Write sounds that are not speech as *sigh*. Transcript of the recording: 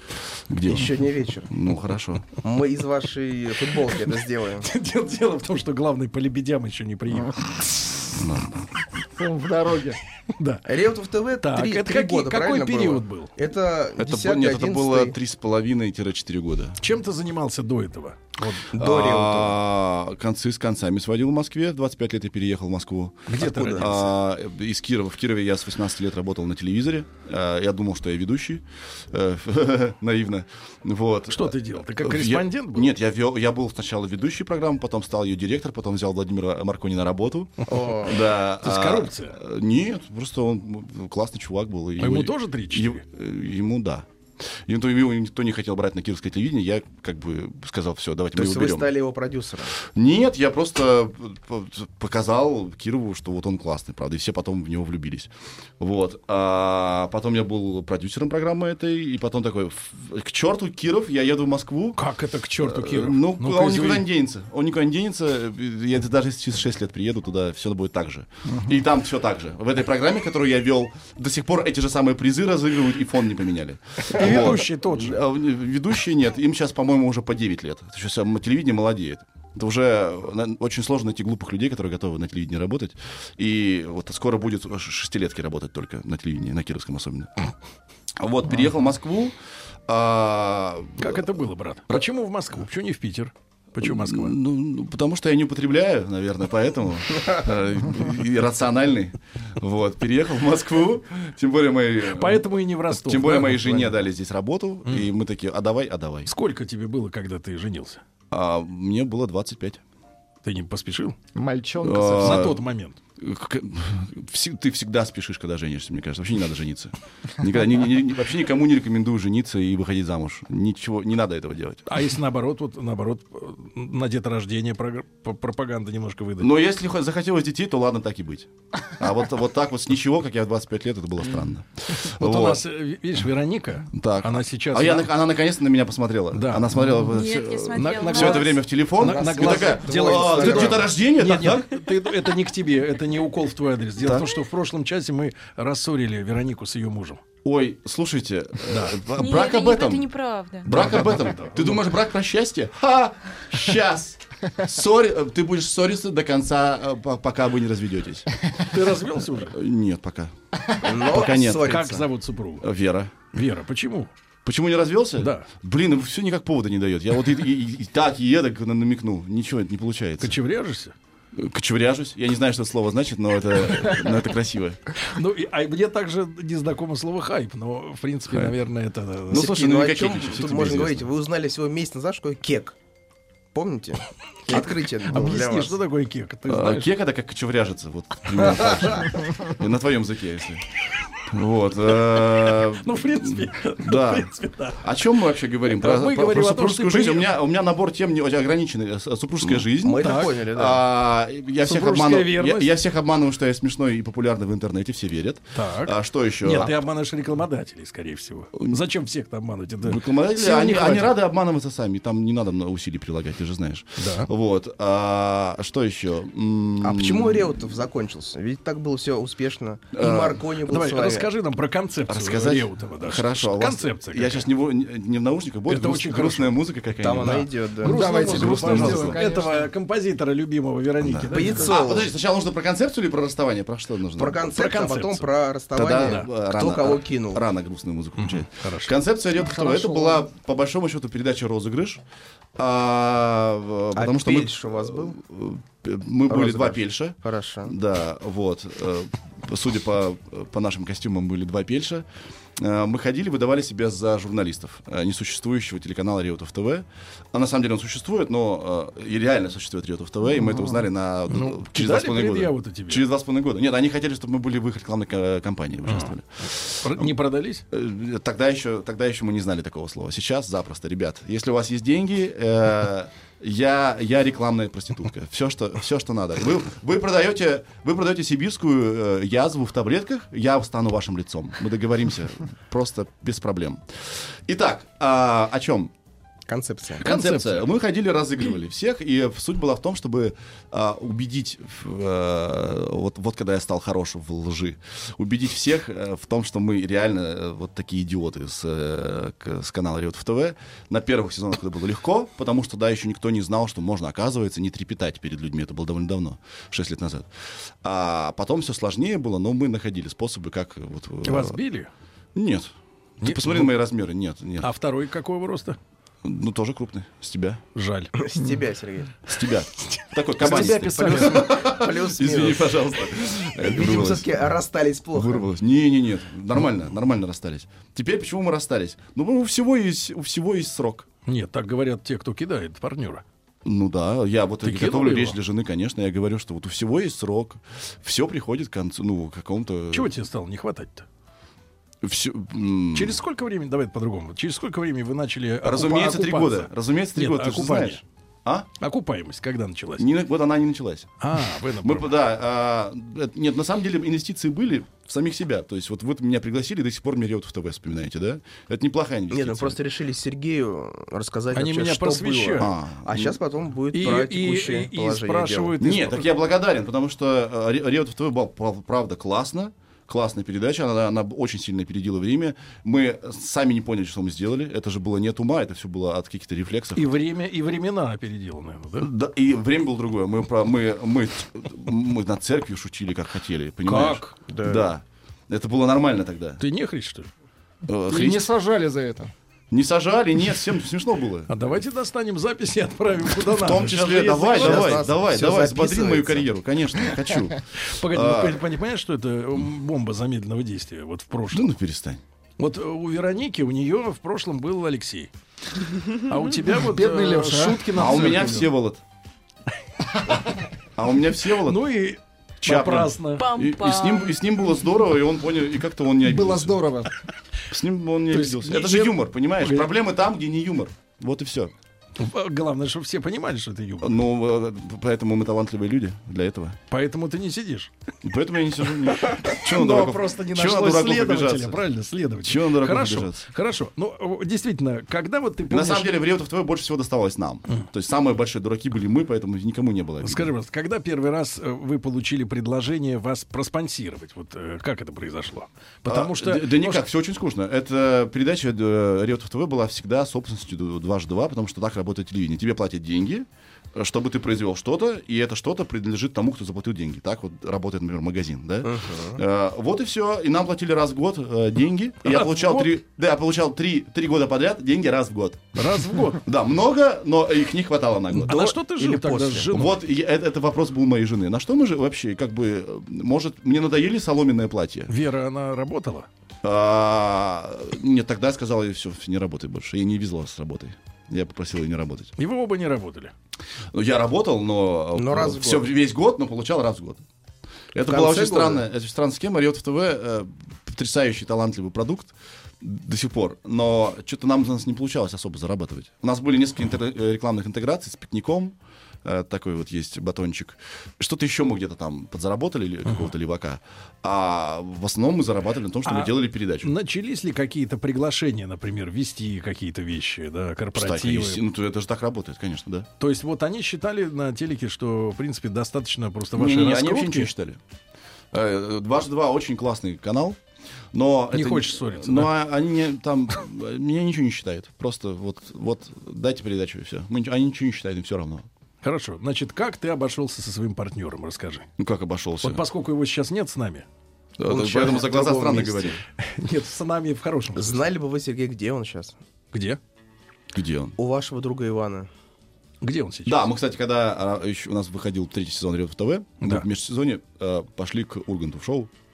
Где он? Еще не вечер. Ну, хорошо. Мы из вашей футболки это сделаем. Дело, *laughs* дело в том, что главный по лебедям еще не приехал. Он в дороге. *laughs* Да. Реутов ТВ Так, три- это три какие- года, какой правильно период было? был? Это Это, 10 бу- нет, это было 11 3,5-4 года. Чем ты занимался до этого? Вот. до Реутова. А, концы с концами сводил в Москве. В 25 лет я переехал в Москву. Где ты Откуда? родился? А, из Кирова. В Кирове я с 18 лет работал на телевизоре. А, я думал, что я ведущий. Э, *laughs* Наивно. Вот. Что ты делал? Ты как Я- корреспондент был? Нет, я, вел, я был сначала ведущий программы, потом стал ее директор, потом взял Владимира Маркони на работу. О, Да. То есть а, коррупция? Нет, просто он м, классный чувак был. и А ему тоже 3-4? ев- э, Ему да. И то Его никто не хотел брать на кировское телевидение, я как бы сказал, все, давайте То мы есть его вы берем. стали его продюсером. Нет, я просто п- п- показал Кирову, что вот он классный, правда, и все потом в него влюбились. Вот. А потом я был продюсером программы этой, и потом такой, «Ф- к черту Киров, я еду в Москву. Как это к черту Э, Киров? Ну, Ну-ка, он извини. никуда не денется. Он никуда не денется. Я даже если через 6 лет приеду туда, все будет так же. И там все так же. В этой программе, которую я вел, до сих пор эти же самые призы разыгрывают, и фон не поменяли. Вот. ведущий тот же. А, в- Ведущие нет. Им сейчас, по-моему, уже по 9 лет. Сейчас м, телевидение молодеет. Это уже э, на- очень сложно найти глупых людей, которые готовы на телевидении работать. И вот скоро будет э, ш- шестилетки работать только на телевидении, на Кировском особенно. *laughs* Вот, переехал в Москву. а, Как это было, брат? Почему в Москву? Почему не в Питер? Почему Москва? ну, ну, потому что я не употребляю, наверное, поэтому э, и- и рациональный. Вот, переехал в Москву, тем более моей... э, Поэтому и не в Ростов. Тем более да, моей правильно. жене дали здесь работу, и мы такие, а давай, а давай. Сколько тебе было, когда ты женился? А мне было 25. Ты не поспешил? Мальчонка. А, совсем. На тот момент. К- э, вс- Ты всегда спешишь, когда женишься, мне кажется. Вообще не надо жениться. Никогда, ни- ни- ни- вообще никому не рекомендую жениться и выходить замуж. Ничего, не надо этого делать. А если наоборот, вот наоборот, э, на деторождение прог- п- пропаганда немножко выдать. Но если хо- захотелось детей, то ладно, так и быть. А вот, вот так вот с ничего, как я в 25 лет, это было странно. вот, у Вот. нас, э, ви- видишь, Вероника, Так. она сейчас... А я, на- она наконец-то на меня посмотрела. Да. Она смотрела Нет, не смотрела. на- все это время в телефон. На- на и глаза такая, делает «А, ты- Инстаграм». ты-то рождение, Нет, так, так? нет, ты- это не к тебе, это не укол в твой адрес. Дело в том, что в прошлом часе мы рассорили Веронику с ее мужем. Ой, слушайте, э, б- Нет, брак это об не- этом. Это неправда. Брак об этом. Ты думаешь, брак про счастье? Ха! Сейчас! ты будешь ссориться до конца, э, по- пока вы не разведетесь. Ты развелся уже? Э, Нет, пока. Но Пока нет. Как ссорится. зовут супругу? Э, Вера. Вера, почему? Почему не развелся? Да. Блин, все никак повода не дает. Я вот и, и- и так, и эдак на- намекнул. Ничего, это не получается. Кочевряжешься? Кочевряжусь. Я не знаю, что это слово значит, но это, но это красиво. Ну, и- а мне также незнакомо слово хайп, но, в принципе, наверное, это... э, Ну, Сергей, слушай, ну ну о и чем какие ключи? тут Тебе можно известно. говорить? Вы узнали всего месяц назад, что такое кек. Помните? Открытие было для Объясни, вас. что такое кек? Ты А, знаешь? Кек это как кочевряжется. Вот примерно так же. На твоем языке, если. Вот. э, Ну, в принципе, *laughs* Да. в принципе, да. О чем мы вообще говорим? Да, Про, мы про- говорим про о том, что супружескую ты жизнь. У меня, у меня набор тем не очень ограниченный. Э, с- Супружеская жизнь. Мы это Так. поняли, да. А, я, всех Супружеская обманываю, я, верность. я всех обманываю, что я смешной и популярный в интернете, все верят. Так. А что еще? Нет, ты обманываешь рекламодателей, скорее всего. Зачем всех-то обманывать? Это А, Рекламодатели, сил не они, они хватит. рады обманываться сами, там не надо много усилий прилагать, ты же знаешь. Да. Вот. А, что еще? М, А почему Реутов закончился? Ведь так было все успешно. И А, Маркони был Давай, с вами. расскажи нам про концепцию Рассказать? Реутова. Да. Хорошо. а у вас- Концепция. Я сейчас не, в- не- не в наушниках, будет Это груст- очень грустная музыка какая-нибудь. Там она Да. идет, да. Ну, давайте музыку, грустную пожалуйста, музыку. Этого композитора любимого Вероники. да? Поет- А, подожди, сначала нужно про концепцию или про расставание? Про что нужно? Про концепцию, а потом концепцию. про расставание. Тогда, э, Кто рано- кого э, кинул. Рано грустную музыку включать. хорошо. Концепция идет, что это Хорошо. была, по большому счету, передача «Розыгрыш». А, в- А потому что мы- Пельш у вас был? Э, Мы были «Розыгрыш». два пельша. Хорошо. Да, вот. э, Судя по, по нашим костюмам, были два пельша. Э, Мы ходили, выдавали себя за журналистов э, несуществующего телеканала Реутов ТВ. А на самом деле он существует, но э, и реально существует Реутов ТВ, и мы это узнали на, Ну, кидали через два с половиной предъяву-то года. тебе? Через два с половиной года. Нет, они хотели, чтобы мы были в их рекламной ка- кампании, участвовали. Про- Не продались? Э, Тогда еще, тогда еще мы не знали такого слова. Сейчас запросто, ребят. Если у вас есть деньги, э, я, я рекламная проститутка. Все что, все, что надо. Вы, вы, продаете, вы продаете сибирскую э, язву в таблетках, я стану вашим лицом. Мы договоримся. Просто без проблем. Итак, а, о чем? Концепция. Концепция. Мы ходили, разыгрывали всех, и суть была в том, чтобы а, убедить, в, э, вот, вот когда я стал хорош в лжи, убедить всех э, в том, что мы реально э, вот такие идиоты с, э, к- с канала Риот ТВ. На первых сезонах это было легко, потому что, да, еще никто не знал, что можно, оказывается, не трепетать перед людьми. Это было довольно давно, 6 лет назад. А потом все сложнее было, но мы находили способы, как... э, Вот, э, Вас били? Нет. Ты Не- посмотри ну- на мои размеры. Нет, нет. А второй какого роста? Ну, тоже крупный. С тебя. Жаль. С тебя, Сергей. *laughs* С тебя. Такой С тебя кабанистый. писали. Плюс Извини, минус. пожалуйста. Э, Э, Видимо, все-таки расстались плохо. Вырвалось. Не, не, нет. Нормально, нормально расстались. Теперь почему мы расстались? Ну, у всего есть, у всего есть срок. Нет, так говорят те, кто кидает партнера. Ну да, я вот Ты и кинул готовлю его? речь для жены, конечно, я говорю, что вот у всего есть срок, все приходит к концу, ну, к какому-то... Чего тебе стало не хватать-то? Всё, м, Через сколько времени, давай по-другому, через сколько времени вы начали окупа- Разумеется, три окупаться? года. Разумеется, три Нет, года, ты же окупание. знаешь. А? Окупаемость когда началась? Не на- вот она и не началась. А, вы на *laughs* Мы, пар- да, а, это- нет, на самом деле инвестиции были в самих себя. То есть вот вы меня пригласили, до сих пор мне Реутов ТВ вспоминаете, да? Это неплохая инвестиция. Нет, мы ну просто решили Сергею рассказать Они вообще, меня что просвещают. было. А, А сейчас потом будет И, про и- текущее и- и положение спрашивают... Нет, так я благодарен, потому что э, Ре- Реутов ТВ была прав- правда классно. Классная передача, она, она очень сильно опередила время. Мы сами не поняли, что мы сделали. Это же было нет ума, это все было от каких-то рефлексов. И время, и времена опередило, наверное, да? Да, и время было другое. Мы, про, мы, мы, мы над церковью шутили, как хотели, понимаешь? Как? Да. Это было нормально тогда. Ты не хрич, что ли? Э, И Христ- не сажали за это. Не сажали, нет, всем смешно было. А давайте достанем запись и отправим куда надо. В том Сейчас же числе, есть закон. давай, Сейчас давай, нас давай, всё давай, взбодри мою записывается. карьеру, конечно, я хочу. Погоди, А. ну, пони- понимаешь, что это м, бомба замедленного действия вот в Да прошлом? ну перестань. Вот э, у Вероники, у нее в прошлом был Алексей. А у тебя вот Бедный э, Лёша, а? шутки на А у церковь. меня Всеволод. А у меня все Ну и Чаплин. напрасно. И, и с ним, и с ним было здорово, и он понял, и как-то он не обиделся. Было здорово. С ним он не То есть обиделся. не- Это же не- юмор, понимаешь? Блин. Проблемы там, где не юмор. Вот и все. Главное, чтобы все понимали, что ты юмор. Ну, э, поэтому мы талантливые люди для этого. Поэтому ты не сидишь. И Поэтому я не сижу. *laughs* не- Чё на Но дураков- Ну, просто не чё на нашлось дураков следователя, обижаться? правильно, следователя. Чё на дураков хорошо, обижаться? хорошо. Ну, э, действительно, когда вот ты На помнишь... самом деле, Реутов ТВ больше всего доставалось нам. То есть самые большие дураки были мы, поэтому никому не было. обидно. Скажи, пожалуйста, когда первый раз э, вы получили предложение вас проспонсировать? Вот э, как это произошло? Потому А, что... Да, ну, да никак, все очень скучно. Эта передача э, Реутов ТВ была всегда собственностью ду- дважды два, потому что так работает телевидение. Тебе платят деньги, э, чтобы ты произвел что-то, и это что-то принадлежит тому, кто заплатил деньги. Так вот работает, например, магазин, да? Э, вот и все. И нам платили раз в год э, деньги. И я Раз в получал год? три, да, я получал три, три года подряд деньги раз в год. Раз *laughs* в год. Да, много, но их не хватало на год. А на что ты жил или тогда с после? женой? Вот и это, это вопрос был моей жены. На что мы же вообще, как бы, э, может, мне надоели соломенное платье? Вера, она работала? А, нет, тогда я сказал ей, все, не работай больше. Ей не везло с работой. Я попросил ее не работать. И вы оба не работали. Ну, я работал, но, Но раз в все год. весь год, но получал раз в год. Это конце была очень года? странная, это очень странная схема. Риотов ТВ э, потрясающий талантливый продукт до сих пор, но что-то нам у нас не получалось особо зарабатывать. У нас были несколько интер- э, рекламных интеграций с пикником, э, такой вот есть батончик. Что-то еще мы где-то там подзаработали или какого-то левака, а в основном мы зарабатывали на том, что А мы делали передачу. Начались ли какие-то приглашения, например, вести какие-то вещи, да, Кстати, корпоративы? есть- ну, то это же так работает, конечно, да. То есть вот они считали на телеке, что, в принципе, достаточно просто вашей Не-не-не, они вообще раскрутки. ничего не считали. Э, Дважды два очень классный канал. Но Не это хочешь ссориться, Но а- они не- там э, меня ничего не считают. Просто вот, вот дайте передачу и все. они ничего не считают, им все равно. Хорошо. Значит, как ты обошелся со своим партнером, расскажи. Ну как обошелся? Вот поскольку его сейчас нет с нами. *laughs* Э, он сейчас Поэтому за в глаза другом странно месте. говорю. Нет, с нами в хорошем. смысле. Знали бы вы, Сергей, где он сейчас? Где? Где он? У вашего друга Ивана. Где он сейчас? Да, мы, кстати, когда а, еще у нас выходил третий сезон Рев ТВ, Да. мы в межсезоне э, пошли к Урганту в шоу,